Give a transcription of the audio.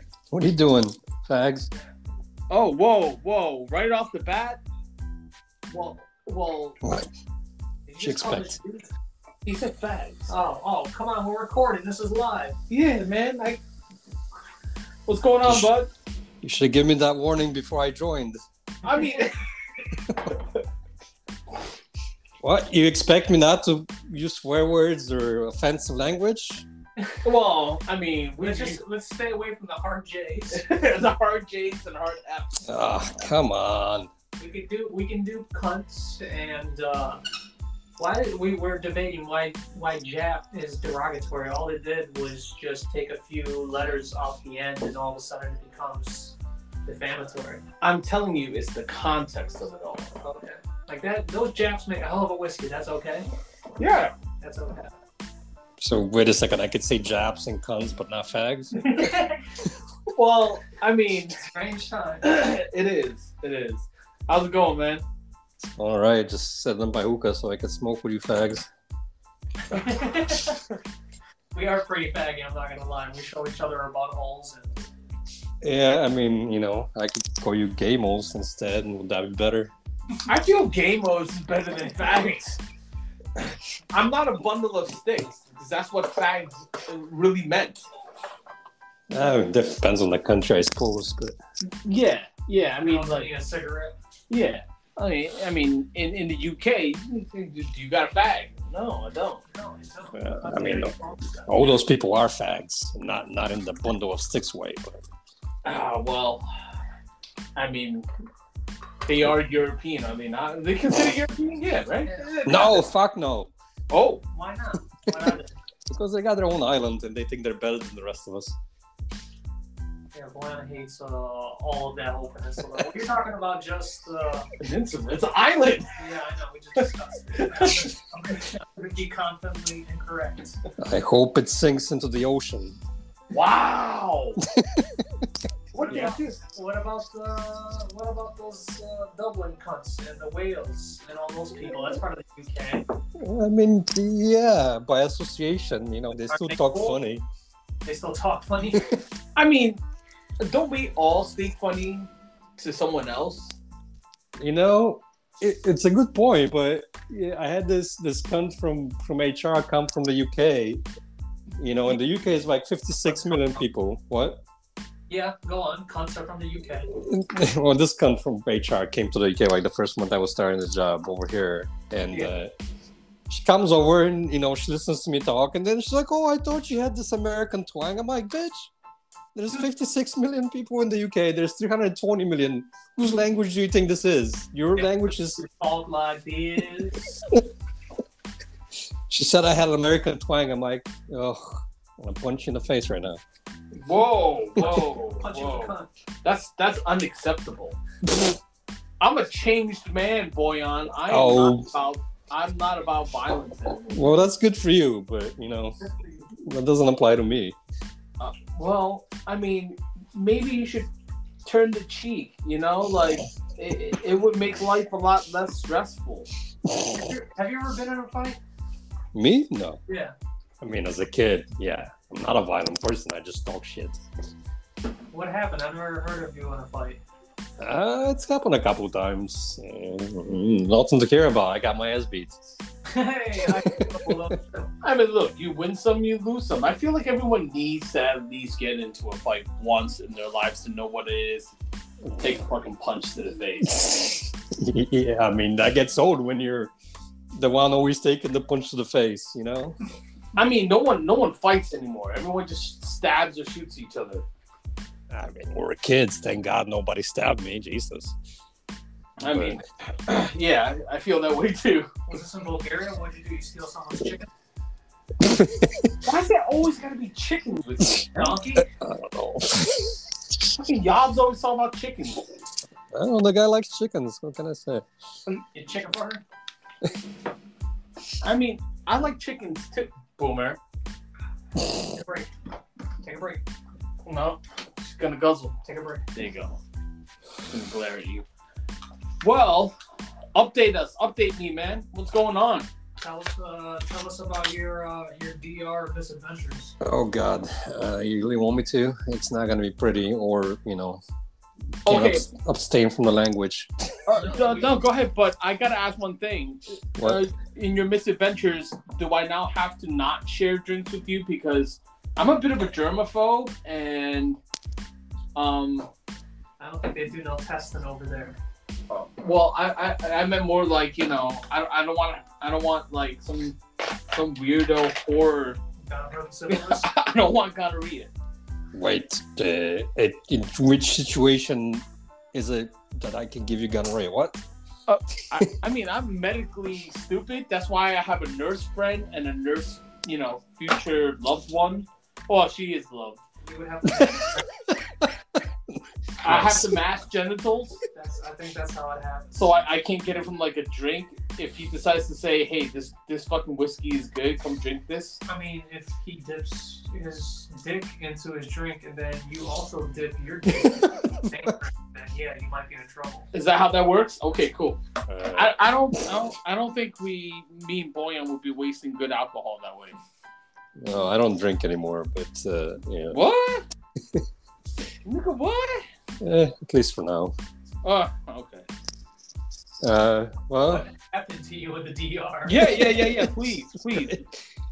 what are you doing, fags? Oh, whoa, whoa! Right off the bat. Well, well. What? did you expect? He said fags. Oh, oh, come on, we're recording. This is live. Yeah, man. I. What's going on, Just- bud? You should give me that warning before I joined. I mean, What? You expect me not to use swear words or offensive language? well, I mean, we Let's just just let's stay away from the hard J's. the hard J's and hard F's. Ah, come on. we could do we can do cunts and uh, why did, we were debating why why Jap is derogatory. All it did was just take a few letters off the end, and all of a sudden it becomes defamatory. I'm telling you, it's the context of it all. Okay, like that. Those Japs make a hell of a whiskey. That's okay. Yeah. That's okay. So wait a second. I could say japs and cunts, but not fags. Well, I mean, Strange time. it is. It is. How's it going, man? All right, just set them by hookah so I can smoke with you fags. we are pretty faggy. I'm not gonna lie. We show each other our buttholes and. Yeah, I mean, you know, I could call you gamos instead, and would that be better? I feel gamos is better than fags. I'm not a bundle of sticks because that's what fags really meant. Uh, it depends on the country, I suppose. But Yeah, yeah. I mean, like, take a cigarette. yeah. I mean, I mean, in, in the UK, you got a fag? No, I don't. No, I don't. uh, I mean, all those people are fags, not not in the bundle of sticks way. But Ah, well, I mean, they are European. I mean, uh, they consider European, yeah, right? no, fuck no, Oh, Why not? Why not? because they got their own island and they think they're better than the rest of us. Yeah, Boyan hates uh, all of that whole peninsula. You're talking about just, uh, peninsula. It's an island. yeah, I know, we just discussed it. I'm going to be confidently incorrect. I hope it sinks into the ocean. Wow. what Yeah. heck is? What about the, what about those uh, Dublin cunts and the Wales and all those people? That's part of the UK. I mean, yeah, by association, you know, they still they talk cool? funny. They still talk funny. I mean, don't we all speak funny to someone else? You know, it, it's a good point, but yeah, I had this this cunt from from HR come from the UK. You know, and the UK is like 56 million people. What? Yeah, go on. Cunts are from the UK. well, this cunt from HR came to the UK like the first month I was starting the job over here, and Yeah. uh, she comes over and you know she listens to me talk, and then she's like, "Oh, I thought you had this American twang." I'm like, "Bitch." There's 56 million people in the UK. There's 320 million. Whose language do you think this is? Your Yeah. language is Talk like this. She said I had an American twang. I'm like, oh, I'm gonna punch you in the face right now. Whoa, whoa, Punch you in the whoa. That's that's unacceptable. I'm a changed man, Boyan. I am Oh. not about. I'm not about violence. Well, that's good for you, but you know that doesn't apply to me. Uh, well, I mean, maybe you should turn the cheek. You know, like it, it- it would make life a lot less stressful. Have you, have you ever been in a fight? Me? No. Yeah. I mean, as a kid, yeah, I'm not a violent person. I just talk shit. What happened? I've never heard of you in a fight. Uh, it's happened a couple times. Uh, nothing to care about. I got my ass beat. hey, I I mean, look, you win some, you lose some. I feel like everyone needs to at least get into a fight once in their lives to know what it is. Take a fucking punch to the face. yeah, I mean that gets old when you're the one always taking the punch to the face. You know. I mean, no one, no one fights anymore. Everyone just stabs or shoots each other. I mean, we were kids. Thank God nobody stabbed me. Jesus. I mean, yeah, I I feel that way too. was this in Bulgaria? What did you do? You steal someone's chicken? Why's there always gotta be chickens with you? Donkey? I don't know. Fucking Yobs always talk about chickens. I don't know. The guy likes chickens. What can I say? You chicken for her? I mean, I like chickens too, Boomer. Take a break. Take a break. No, she's gonna guzzle. Take a break. There you go. She's gonna glare at you. Well, update us. Update me, man. What's going on? Tell us, uh, tell us about your uh, your DR misadventures. Oh God, uh, you really want me to? It's not gonna be pretty, or you know, can't Okay. abstain from the language. Uh, no, no, go ahead. But I gotta ask one thing. What? Uh, in your misadventures, do I now have to not share drinks with you because I'm a bit of a germaphobe and um. I don't think they do no testing over there. Well, I, I I meant more like you know I, I don't want I don't want like some some weirdo horror. Got hurt syphilis. I don't want gonorrhea. Wait, uh, it, in which situation is it that I can give you gonorrhea? What? Uh, I, I mean, I'm medically stupid. That's why I have a nurse friend and a nurse, you know, future loved one. Well, she is loved. Have. I have to match genitals, That's, I think that's how it happens. so I, I can't get it from like a drink. If he decides to say, "Hey, this this fucking whiskey is good, come drink this," I mean, if he dips his dick into his drink and then you also dip your dick, into the same drink, then yeah, you might be in trouble. is that how that works? Okay, cool. Uh, I, I don't I don't I don't think we me and Boyan would be wasting good alcohol that way. no, I don't drink anymore, but uh, yeah, What? Nigga, what? eh, at least for now. Oh, okay. Uh, well, What happened to you in the DR? Yeah, yeah, yeah, yeah. Please, please.